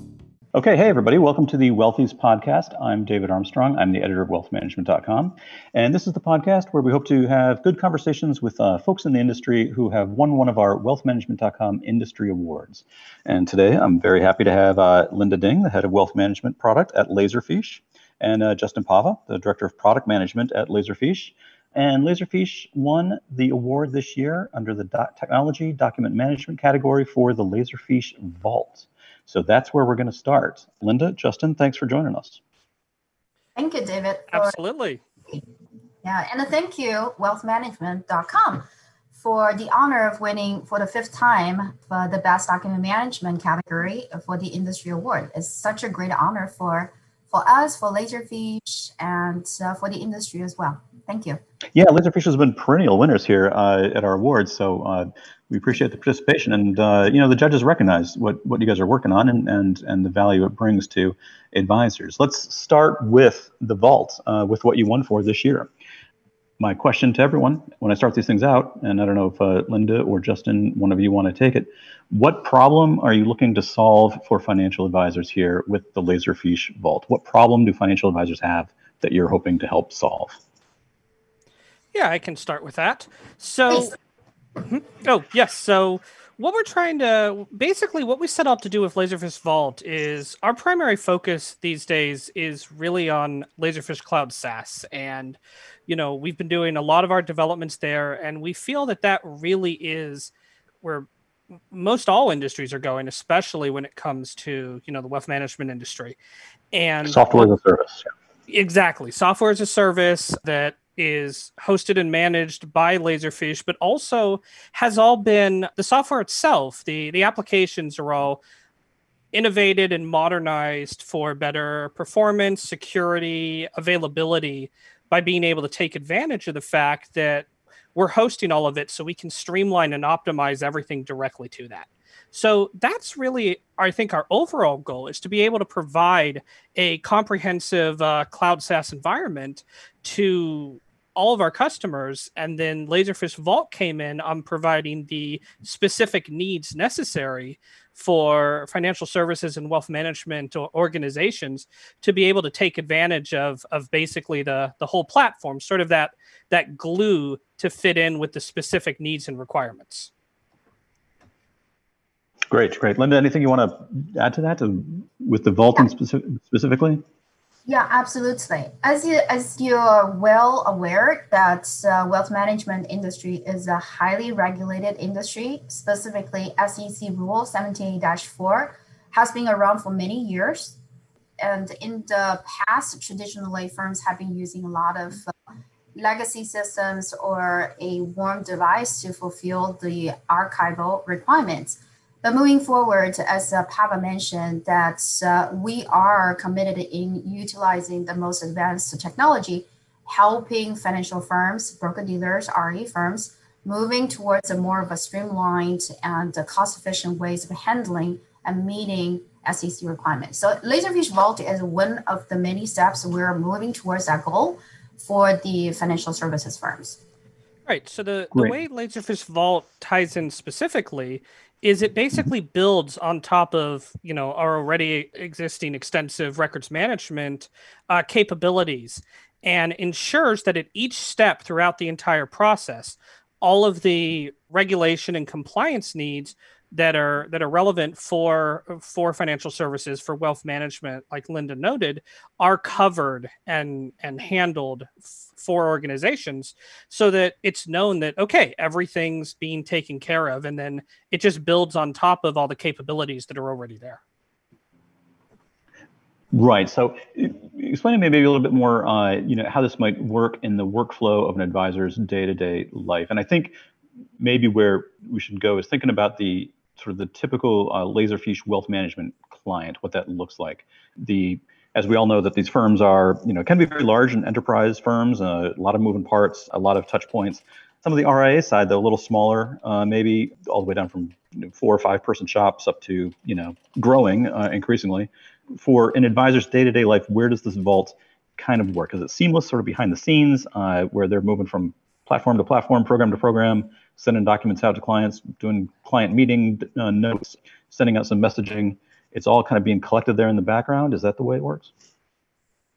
Okay, hey everybody, welcome to the Wealthies podcast. I'm David Armstrong. I'm the editor of wealthmanagement.com. And this is the podcast where we hope to have good conversations with uh, folks in the industry who have won one of our wealthmanagement.com industry awards. And today I'm very happy to have uh, Linda Ding, the head of wealth management product at Laserfiche, and uh, Justin Pava, the director of product management at Laserfiche. And Laserfiche won the award this year under the do- technology document management category for the Laserfiche Vault. So that's where we're going to start. Linda, Justin, thanks for joining us. Thank you, David. Absolutely. Yeah, and thank you, wealthmanagement.com, for the honor of winning for the fifth time for the best document management category for the industry award. It's such a great honor for for us, for Laserfiche, and uh, for the industry as well. Thank you. Yeah, Laserfiche has been perennial winners here uh, at our awards, so uh, we appreciate the participation. And uh, you know, the judges recognize what what you guys are working on and and and the value it brings to advisors. Let's start with the vault, uh, with what you won for this year. My question to everyone when I start these things out, and I don't know if uh, Linda or Justin, one of you want to take it. What problem are you looking to solve for financial advisors here with the Laserfiche Vault? What problem do financial advisors have that you're hoping to help solve? Yeah, I can start with that. So, Mhm. oh, yes. So, what we're trying to basically what we set out to do with Laserfiche Vault is our primary focus these days is really on Laserfiche Cloud SaaS. And, you know, we've been doing a lot of our developments there, and we feel that that really is where most all industries are going, especially when it comes to, you know, the wealth management industry. And Software as a service. Exactly. Software as a service that is hosted and managed by Laserfiche, but also has all been the software itself, the, the applications are all innovated and modernized for better performance, security, availability by being able to take advantage of the fact that we're hosting all of it so we can streamline and optimize everything directly to that. So that's really, I think, our overall goal is to be able to provide a comprehensive uh, cloud SaaS environment to all of our customers. And then Laserfiche Vault came in on providing the specific needs necessary for financial services and wealth management organizations to be able to take advantage of of basically the the whole platform, sort of that that glue to fit in with the specific needs and requirements. Great, great. Linda, anything you want to add to that to, with the vaulting specific, specifically? Yeah, absolutely. As you as you're well aware that uh, wealth management industry is a highly regulated industry. Specifically, SEC Rule 17-4 has been around for many years, and in the past, traditionally firms have been using a lot of uh, legacy systems or a WORM device to fulfill the archival requirements. But moving forward, as uh, Pava mentioned, that uh, we are committed in utilizing the most advanced technology, helping financial firms, broker dealers, RIA firms, moving towards a more of a streamlined and cost-efficient ways of handling and meeting SEC requirements. So Laserfiche Vault is one of the many steps we're moving towards that goal for the financial services firms. Right. So the, the way Laserfiche Vault ties in specifically is it basically builds on top of you know our already existing extensive records management uh, capabilities and ensures that at each step throughout the entire process all of the regulation and compliance needs that are that are relevant for for financial services for wealth management like linda noted are covered and and handled for organizations so that it's known that okay everything's being taken care of and then it just builds on top of all the capabilities that are already there. Right. So explain to me maybe a little bit more uh, you know how this might work in the workflow of an advisor's day-to-day life. And i think maybe where we should go is thinking about the sort of the typical uh, Laserfiche wealth management client, what that looks like. The as we all know that these firms are, you know, can be very large and enterprise firms, uh, a lot of moving parts, a lot of touch points. Some of the RIA side, though, a little smaller, uh, maybe all the way down from you know, four or five person shops up to you know growing uh, increasingly. For an advisor's day-to-day life, where does this vault kind of work? Is it seamless, sort of behind the scenes, uh, where they're moving from platform to platform, program to program, sending documents out to clients, doing client meeting uh, notes, sending out some messaging? It's all kind of being collected there in the background. Is that the way it works?